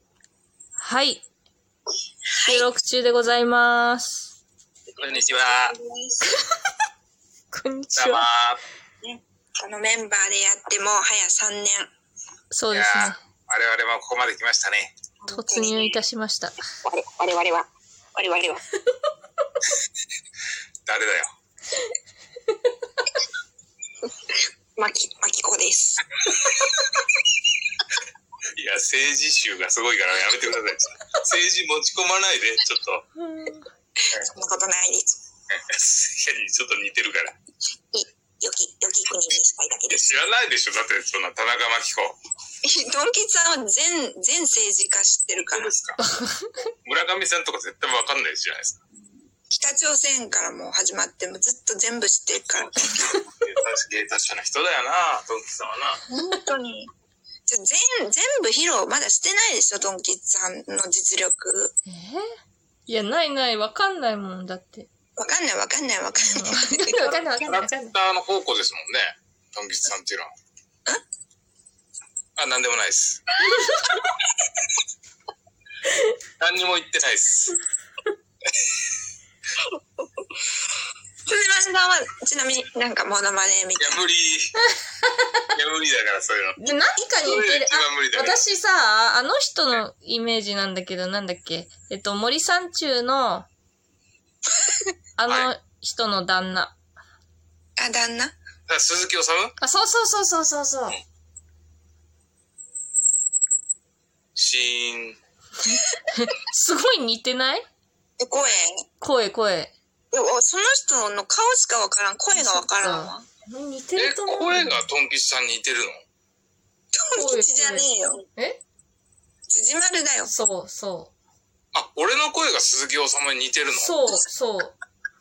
はい。収録中でございます。こんにちは。こんにちどうもは。このメンバーでやってもう早3年。そうですいやねー。我々もここまで来ましたね。突入いたしました。我我々は、我々は。誰だよ。まき、まきこです。いや、政治集がすごいからやめてください。政治持ち込まないで、 ちょっと。そんなことないです。ちょっと似てるから。いい、よき、よき国にしたいだけでや、す。 知らないでしょ。だって、そんな田中真紀子。ドンキさんは全、全政治家知ってるかから。村上さんとか絶対わかんないじゃないですか。北朝鮮からもう始まって、もうずっと全部知ってるから。芸達者な人だよな、ドンキさんはな。本当に。じゃ全、全部披露、まだしてないでしょ、ドンキさんの実力。えーいや、ないない、わかんないもんだって。わかんない、わかんない、わかんない。わかん ない、わかんない、わキかんャラなクい。ターの宝庫ですもんね。ドンキさんっていうのは。あ、なんでもない です。何にも言ってないです。藤原さんは、ちなみになんかモノマネみいたいや、無理。いや、無理だから、そういうの。で何かに似てる。それが一番無理だあ、ね私さ、あの人のイメージなんだけど、なんだっけ。えっと、森三中の、あの人の旦那。な。あ、旦那あ鈴木治あ、そうそうそうそうそうそう。シーン。すごい似てないえ声声、声。でもその人の顔しかわからん声がわからんわ似てえると、思う。声がトンキさんに似てるのっかトン吉じゃねえよえ辻丸だよそう、そう。あ、俺の声が鈴木治に似てるのそう、そう。